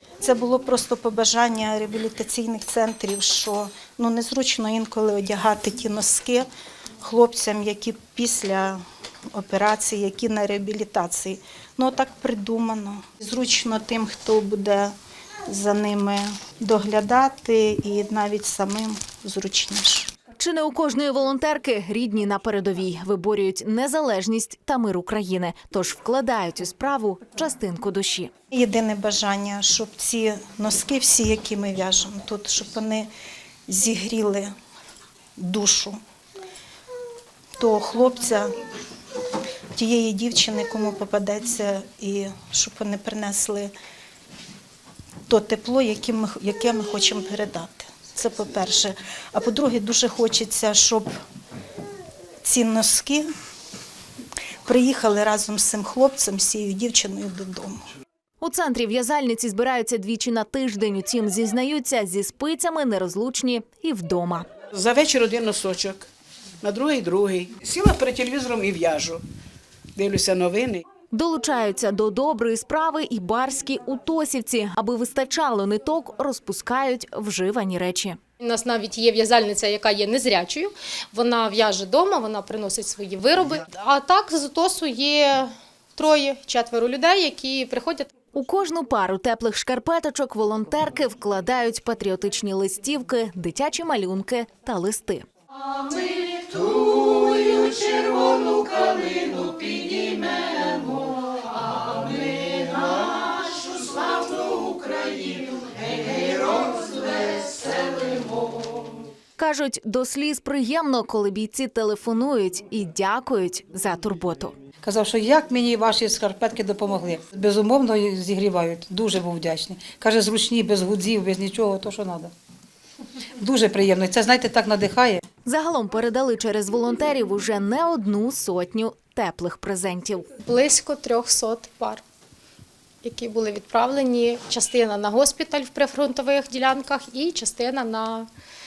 Це було просто побажання реабілітаційних центрів, що ну незручно інколи одягати ті носки хлопцям, які після операції, які на реабілітації. Ну так придумано. Зручно тим, хто буде за ними доглядати, і навіть самим зручніше. Чи не у кожної волонтерки рідні на передовій виборюють незалежність та мир України, тож вкладають у справу частинку душі. Єдине бажання, щоб ці носки, всі, які ми в'яжемо тут, щоб вони зігріли душу того хлопця, тієї дівчини, кому попадеться, і щоб вони принесли то тепло, яке ми, яке ми хочемо передати. Це по-перше. А по-друге, дуже хочеться, щоб ці носки приїхали разом з цим хлопцем, з цією дівчиною додому. У центрі в'язальниці збираються двічі на тиждень. Утім, зізнаються зі спицями нерозлучні і вдома. За вечір один носочок, на другий другий. Сіла перед телевізором і в'яжу. Дивлюся новини. Долучаються до доброї справи і барські утосівці. Аби вистачало ниток, розпускають вживані речі. У нас навіть є в'язальниця, яка є незрячою. Вона в'яже вдома, вона приносить свої вироби. А так з УТОСу є троє, четверо людей, які приходять. У кожну пару теплих шкарпеточок волонтерки вкладають патріотичні листівки, дитячі малюнки та листи. Кажуть, до сліз приємно, коли бійці телефонують і дякують за турботу. Казав, що як мені ваші скарпетки допомогли. Безумовно зігрівають. Дуже був вдячний. Каже, зручні, без гудзів, без нічого, то що треба. Дуже приємно. Це, знаєте, так надихає. Загалом передали через волонтерів уже не одну сотню теплих презентів. Близько 300 пар, які були відправлені. Частина на госпіталь в прифронтових ділянках і частина на